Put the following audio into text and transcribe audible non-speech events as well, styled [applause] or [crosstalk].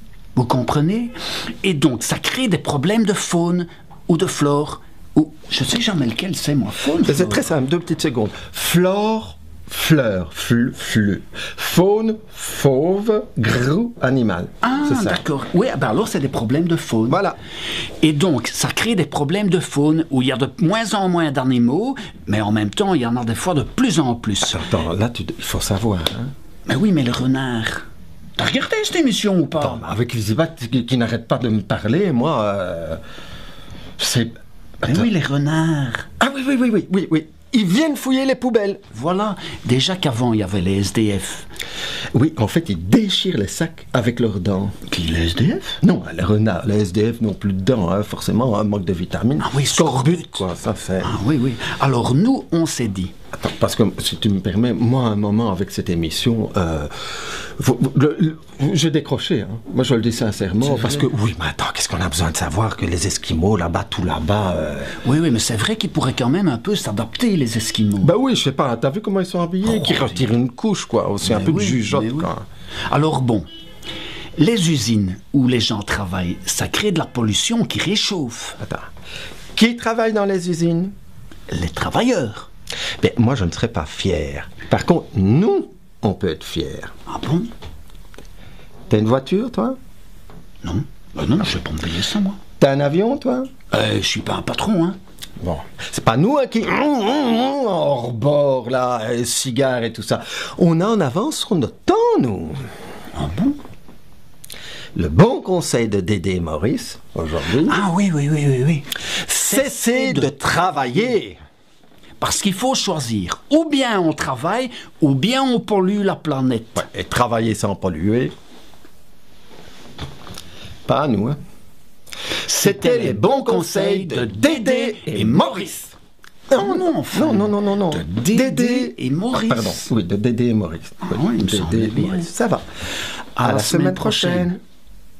Vous comprenez? Et donc, ça crée des problèmes de faune ou de flore. Ou, je sais jamais lequel c'est, moi. Faune, C'est très simple, deux petites secondes. Flore, fleur, fl, fleu. Faune, fauve, grou, animal. Ah, c'est ça. d'accord. Oui, ah ben alors c'est des problèmes de faune. Voilà. Et donc, ça crée des problèmes de faune où il y a de moins en moins d'animaux, mais en même temps, il y en a des fois de plus en plus. Attends, là, tu- il faut savoir. Hein. Mais oui, mais le renard. T'as regardé cette émission ou pas? Attends, mais avec Elisabeth qui, qui n'arrête pas de me parler, moi, euh, c'est... Mais oui, les renards. Ah oui, oui, oui, oui, oui, oui. Ils viennent fouiller les poubelles. Voilà. Déjà qu'avant, il y avait les SDF. Oui, en fait, ils déchirent les sacs avec leurs dents. Qui, les SDF Non, les renards, les SDF n'ont plus de dents, hein, forcément, un manque de vitamines. Ah oui, scorbut, quoi, ça fait... Ah oui, oui. Alors nous, on s'est dit. Attends, parce que si tu me permets, moi, à un moment avec cette émission, euh, vous- vous- le- le- j'ai décroché. hein. Moi, je le dis sincèrement, parce que oui, mais attends, qu'est-ce qu'on a besoin de savoir que les Esquimaux là-bas, tout là-bas. euh, Oui, oui, mais c'est vrai qu'ils pourraient quand même un peu s'adapter, les Esquimaux. Bah oui, je sais pas. T'as vu comment ils sont habillés Oh, Qui retirent une couche, quoi. C'est un peu de oui, jugeote, oui. quoi. Alors bon, les usines où les gens travaillent, ça crée de la pollution qui réchauffe Attends. Qui travaille dans les usines? Les travailleurs. Ben, moi, je ne serais pas fier. Par contre, nous, on peut être fiers. Ah bon? T'as une voiture, toi? Non Ben non, je vais pas me payer ça, moi. T'as un avion, toi? Euh, je suis pas un patron, hein. Bon, c'est pas nous hein, qui [coughs] hors bord là, euh, cigares et tout ça. On a en avance sur notre temps, nous. Ah bon? Le bon conseil de Dédé et Maurice aujourd'hui, Ah oui, oui, oui, oui, oui. cessez de travailler. Parce qu'il faut choisir. Ou bien on travaille, ou bien on pollue la planète. Ouais, et travailler sans polluer. Pas à nous, hein. C'était les bons conseils de Dédé et Maurice. Oh non, enfin. Non, non, non, non, non. De Dédé et Maurice. Pardon, oui, de Dédé et Maurice. Ah oui, il Dédé et. Maurice. Ça va. À la semaine prochaine.